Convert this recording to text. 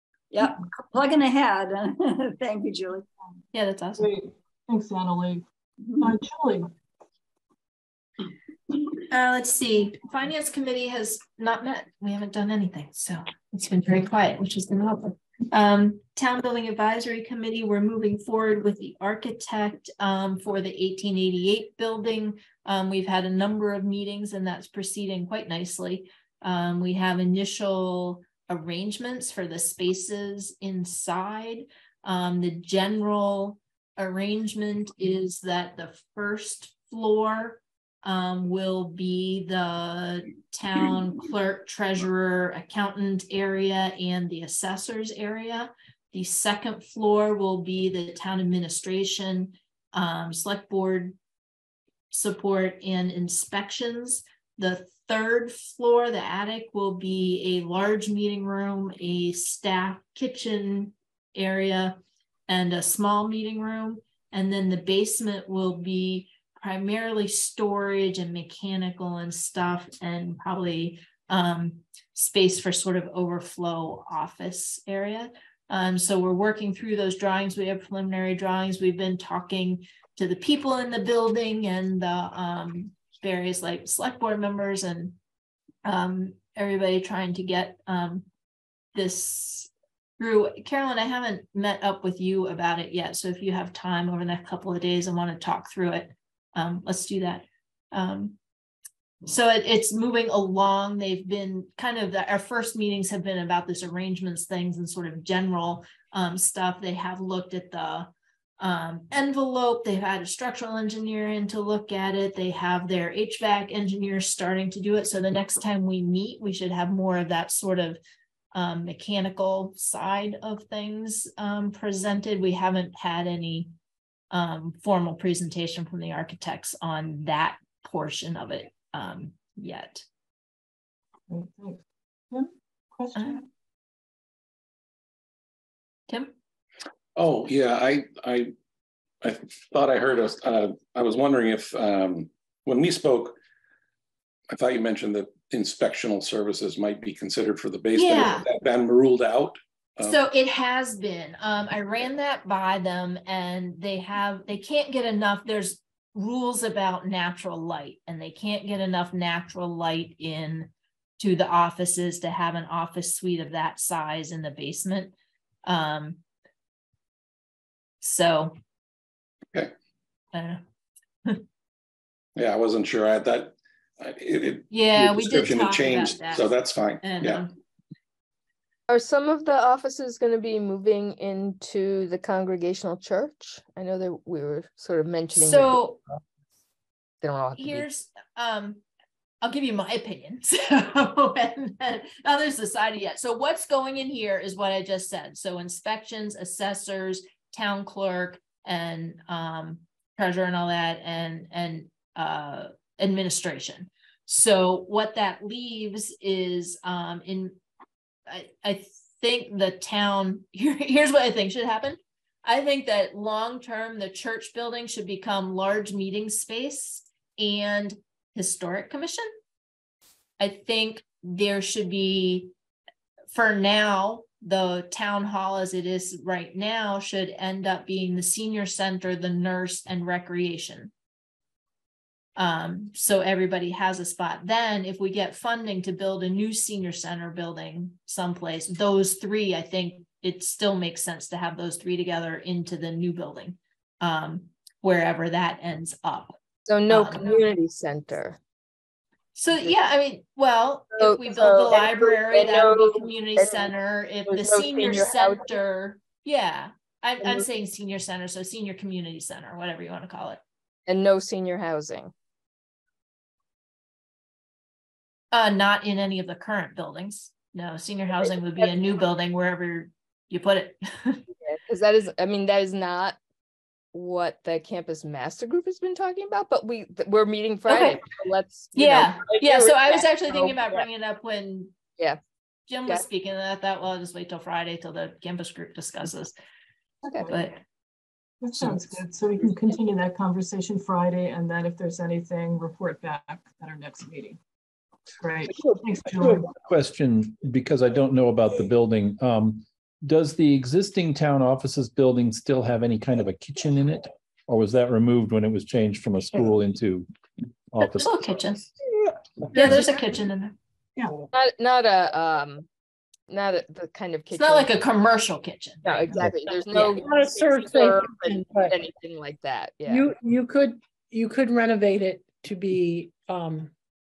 yeah, plugging ahead. Thank you, Julie. Yeah, that's awesome. Great. Thanks, Annalee. Mm-hmm. Uh, Julie. Uh, let's see. Finance committee has not met. We haven't done anything, so it's been very quiet, which has been helpful. Um, Town Building Advisory Committee, we're moving forward with the architect um, for the 1888 building. Um, we've had a number of meetings and that's proceeding quite nicely. Um, we have initial arrangements for the spaces inside. Um, the general arrangement is that the first floor um, will be the town clerk, treasurer, accountant area, and the assessors area. The second floor will be the town administration, um, select board support and inspections. The third floor, the attic, will be a large meeting room, a staff kitchen area, and a small meeting room. And then the basement will be primarily storage and mechanical and stuff, and probably um, space for sort of overflow office area. Um, so we're working through those drawings. We have preliminary drawings. We've been talking to the people in the building and the um, various like select board members and um, everybody trying to get um, this through. Carolyn, I haven't met up with you about it yet. So if you have time over the next couple of days and want to talk through it, um, let's do that. Um, so it, it's moving along. They've been kind of the, our first meetings have been about this arrangements things and sort of general um, stuff. They have looked at the um, envelope. They've had a structural engineer in to look at it. They have their HVAC engineers starting to do it. So the next time we meet, we should have more of that sort of um, mechanical side of things um, presented. We haven't had any um, formal presentation from the architects on that portion of it um, yet. Tim, question? Uh, Tim? Oh, yeah, I, I, I thought I heard us, uh, I was wondering if, um, when we spoke, I thought you mentioned that inspectional services might be considered for the basement. Yeah. That been ruled out? Um, so it has been. Um, I ran that by them and they have, they can't get enough. There's rules about natural light and they can't get enough natural light in to the offices to have an office suite of that size in the basement. Um, so. Okay. Uh, yeah, I wasn't sure. I thought it, it yeah, we did talk changed, about that. so that's fine. And, yeah. Um, are some of the offices going to be moving into the congregational church? I know that we were sort of mentioning. So they don't all here's um I'll give you my opinion. So and then others decided yet. So what's going in here is what I just said. So inspections, assessors, town clerk, and um treasurer and all that, and and uh administration. So what that leaves is um in I, I think the town here, here's what I think should happen. I think that long term, the church building should become large meeting space and historic commission. I think there should be, for now, the town hall as it is right now should end up being the senior center, the nurse and recreation. Um, so everybody has a spot. Then if we get funding to build a new senior center building someplace, those three, I think it still makes sense to have those three together into the new building. Um, wherever that ends up. So no Um, community center. So yeah, I mean, well, So- if we build so- the library, that would be community center. If the no senior senior center, yeah, I'm I'm Mhm. saying senior center, so senior community center, whatever you want to call it. And no senior housing. Uh, not in any of the current buildings. No, senior housing would be a new building wherever you put it. Because that is, I mean, that is not what the campus master group has been talking about, but we we're meeting Friday. so Let's. you know, Yeah, right yeah, so I was actually thinking about yeah. bringing it up when Yeah. Jim Yeah. was speaking, and I thought, well, I'll just wait till Friday till the campus group discusses. Okay. But That sounds good. So we can continue that conversation Friday, and then if there's anything, report back at our next meeting. Great. Thanks, I Julie. Question, because I don't know about the building. Um, does the existing town offices building still have any kind of a kitchen in it? Or was that removed when it was changed from a school into office? there's a kitchen. Yeah, there's a kitchen in there. Yeah. Not, not a, um, not a, the kind of kitchen. It's not like a commercial kitchen. No, exactly. There's no. Not a serve kitchen, and Anything like that, yeah. You, you could, you could renovate it to be, um,